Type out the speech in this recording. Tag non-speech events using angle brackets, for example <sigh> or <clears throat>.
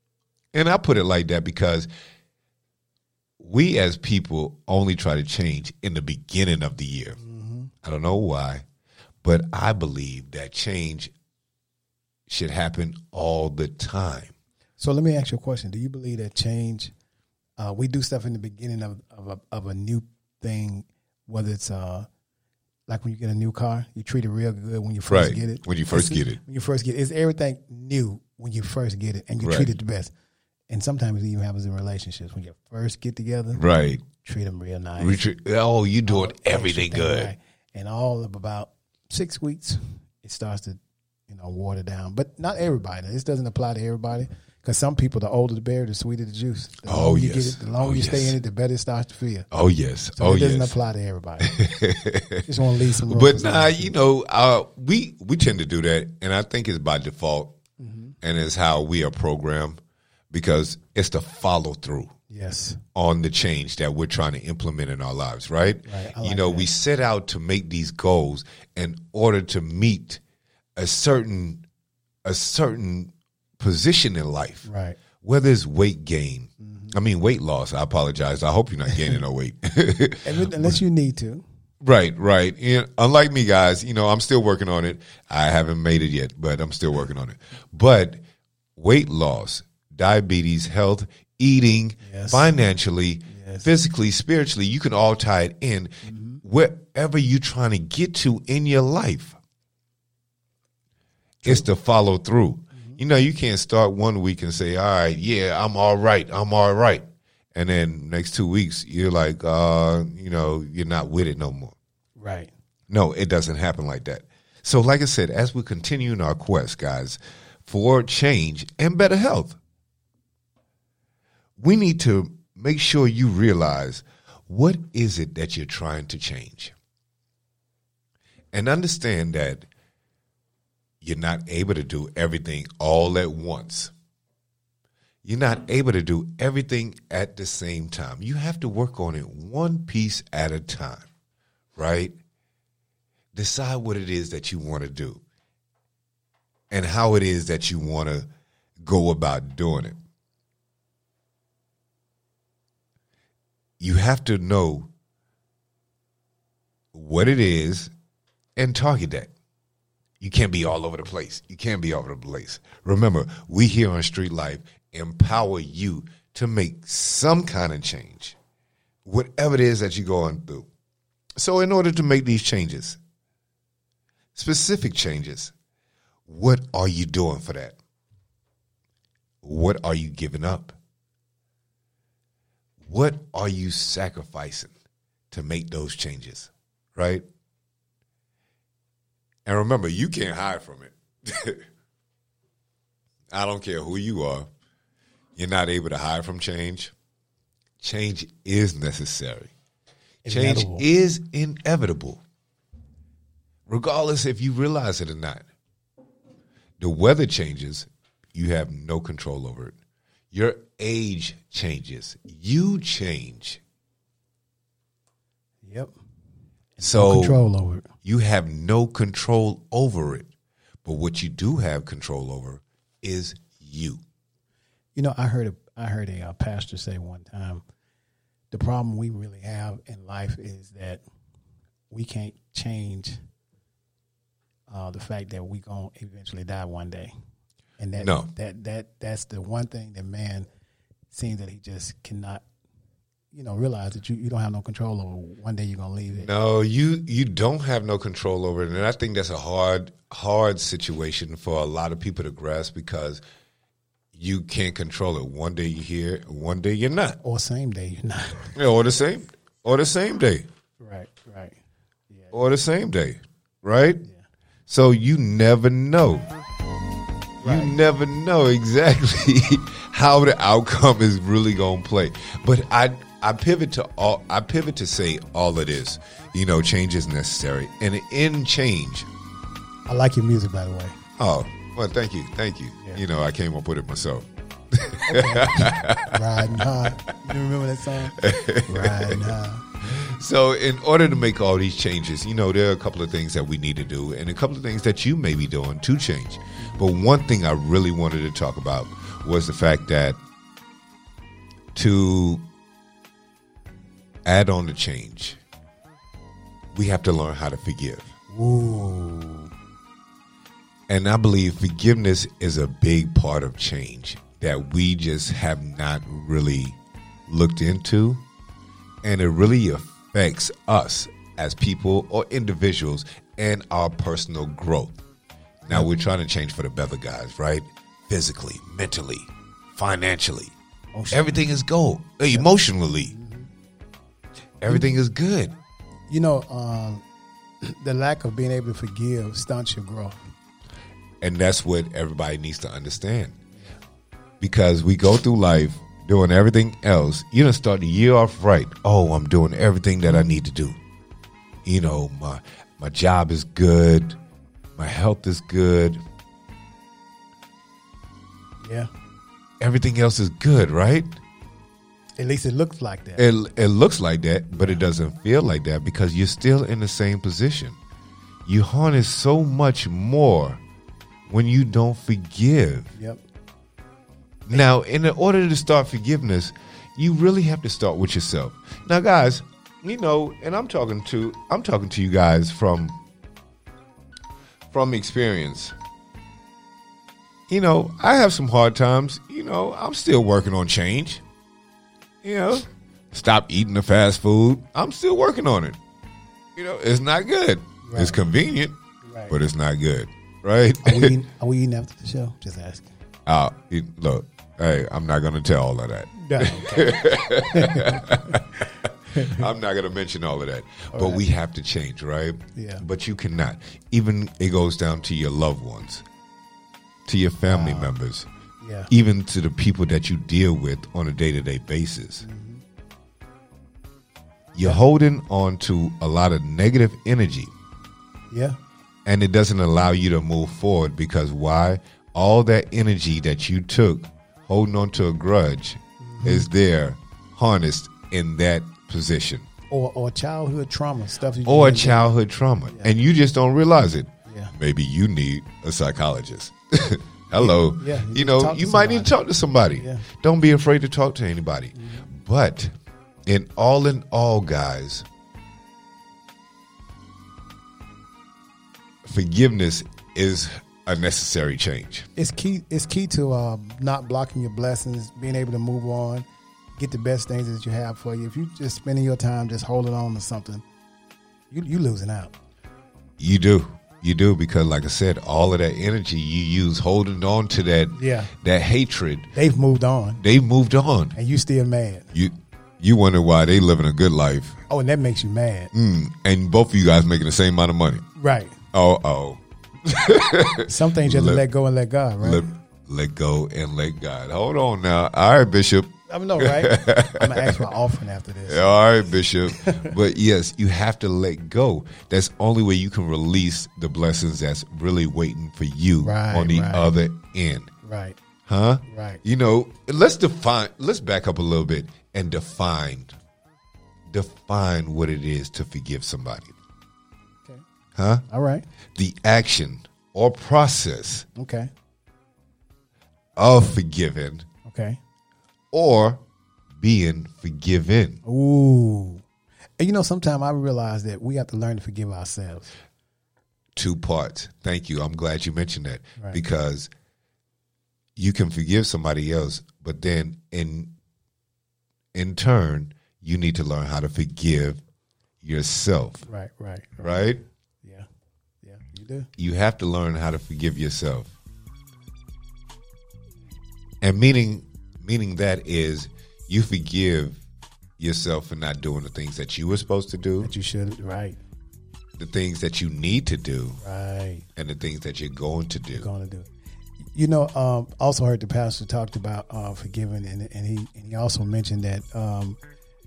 and I put it like that because we as people only try to change in the beginning of the year. I don't know why, but I believe that change should happen all the time. So let me ask you a question. Do you believe that change? Uh, we do stuff in the beginning of of a, of a new thing, whether it's uh, like when you get a new car, you treat it real good when you first Right. get it. When you first It's- get it. when you first get it, it's everything new when you first get it, and you Right. treat it the best. And sometimes it even happens in relationships when you first get together, Right. treat them real nice, Richard, oh, you doing everything everything good. right. And all of about six weeks, it starts to, you know, water down. But not everybody. This doesn't apply to everybody because some people, the older the berry, the sweeter the juice. The Oh, longer you yes. get it, the longer Oh, you stay yes. in it, the better it starts to feel. Oh yes. So oh it doesn't yes. apply <laughs> to everybody. Just want to leave some. room But for nah, somebody. you know, uh, we we tend to do that, and I think it's by default, Mm-hmm. and it's how we are programmed because it's the follow through. yes, on the change that we're trying to implement in our lives, right? Right, I you like know, we set out to make these goals in order to meet a certain a certain position in life. right. Mm-hmm. Whether it's weight gain, I mean weight loss. I apologize. I hope you're not gaining no weight. <laughs> And unless you need to, right, right. And unlike me, guys, you know, I'm still working on it. I haven't made it yet, but I'm still working on it. But weight loss, diabetes, health, eating, Yes. financially, Yes. Mm-hmm. physically, spiritually, you can all tie it in wherever you're trying to get to in your life. It's the follow through. Mm-hmm. You know, you can't start one week and say, all right, yeah, I'm all right, I'm all right. And then next two weeks, you're like, uh, you know, you're not with it no more. right. No, it doesn't happen like that. So, like I said, as we're continuing our quest, guys, for change and better health, we need to make sure you realize what is it that you're trying to change. And understand that you're not able to do everything all at once. You're not able to do everything at the same time. You have to work on it one piece at a time, right? decide what it is that you want to do and how it is that you want to go about doing it. You have to know what it is and target that. You can't be all over the place. You can't be all over the place. Remember, we here on Street Life empower you to make some kind of change, whatever it is that you're going through. So, in order to make these changes, specific changes, what are you doing for that? What are you giving up? What are you sacrificing to make those changes? Right? And remember, you can't hide from it. <laughs> I don't care who you are, you're not able to hide from change. Change is necessary. Change Inevitable. is inevitable, regardless if you realize it or not. The weather changes, you have no control over it. Your age changes, you change. Yep. So Control over it. you have no control over it. But what you do have control over is you. You know, I heard a I heard a uh, pastor say one time, the problem we really have in life is that we can't change uh, the fact that we gonna eventually die one day, and that No. that that that's the one thing that man seems that he just cannot, you know, realize that you, you don't have no control over. One day you're gonna leave it. No, you you don't have no control over it, and I think that's a hard hard situation for a lot of people to grasp because you can't control it. One day you're here, one day you're not, Or same day you're not. <laughs> Yeah, or the same, or the same day, right, right. or the same day, right? So you never know. You never know exactly <laughs> how the outcome is really going to play. But I I pivot to all I pivot to say all of this. You know, change is necessary, and in change. I like your music, by the way. Oh, well, thank you, thank you. You know, I came up with it myself. Riding high. You remember that song? <laughs> Riding high. So, in order to make all these changes, you know, there are a couple of things that we need to do and a couple of things that you may be doing to change. But one thing I really wanted to talk about was the fact that to add on to change, we have to learn how to forgive. Ooh. And I believe forgiveness is a big part of change that we just have not really looked into. And it really affects us as people or individuals and our personal growth. Now we're trying to change for the better, guys, right? Physically, mentally, financially. Everything is gold. Uh, Emotionally. Everything is good. You know, um, <clears throat> the lack of being able to forgive stunts your growth. And that's what everybody needs to understand. Because we go through life doing everything else. You don't start the year off right. Oh, I'm doing everything that I need to do. You know, my my job is good. My health is good. Yeah. Everything else is good, right? At least it looks like that. It it looks like that, but it doesn't feel like that because you're still in the same position. You harness so much more when you don't forgive. yep. Now, in order to start forgiveness, you really have to start with yourself. Now, guys, you know, and I'm talking to I'm talking to you guys from from experience. You know, I have some hard times. You know, I'm still working on change. You know, stop eating the fast food. I'm still working on it. You know, it's not good. It's Right. convenient, Right. but it's not good. Right? Are we, eating, are we eating after the show? Just asking. <laughs> Uh, it, look, hey, I'm not going to tell all of that. No, okay. I'm not going to mention all of that. but we have to change, right? Yeah. But you cannot. Even it goes down to your loved ones, to your family members, <laughs> Yeah. even to the people that you deal with on a day to day basis. You're holding on to a lot of negative energy Yeah. and it doesn't allow you to move forward because why? All that energy that you took holding on to a grudge is there harnessed in that position Or or childhood trauma stuff. that you or didn't do. childhood trauma and you just don't realize it. Yeah. Maybe you need a psychologist. <laughs> Hello. Yeah, you, you need to know, talk to you might need to talk to somebody. Yeah. Mm-hmm. Don't be afraid to talk to anybody. But in all in all, guys, forgiveness is a necessary change. It's key. It's key to um, not blocking your blessings, being able to move on, get the best things that you have for you. If you just spending your time just holding on to something, you you losing out. You do. You do because like I said, all of that energy you use holding on to that Yeah. that hatred, They've moved on, they moved on. and you still mad. You you wonder why they living a good life. Oh, and that makes you mad, Mm, and both of you guys making the same amount of money. right? Oh oh. Some things you have to Let- let go and let God, right? Let let go and let God. Hold on now. All right, Bishop. I know, <laughs> right? I'm gonna ask for an offering after this. All right, <laughs> Bishop. but yes, you have to let go. That's the only way you can release the blessings that's really waiting for you Right, on the right. other end. Right, Huh? right. You know, let's define let's back up a little bit and define define what it is to forgive somebody. Okay. Huh? All right. The action or process Okay. of forgiving Okay. or being forgiven. Ooh. And you know, sometimes I realize that we have to learn to forgive ourselves. two parts. Thank you. I'm glad you mentioned that Right. because you can forgive somebody else, but then in in turn, you need to learn how to forgive yourself, Right, right, right? Yeah. Yeah. You do. You have to learn how to forgive yourself. And meaning meaning that is you forgive yourself for not doing the things that you were supposed to do, But you should. Right, the things that you need to do, right. and the things that you're going to do. You're going to do it. You know, um, also heard the pastor talked about uh, forgiving, and, and he and he also mentioned that um,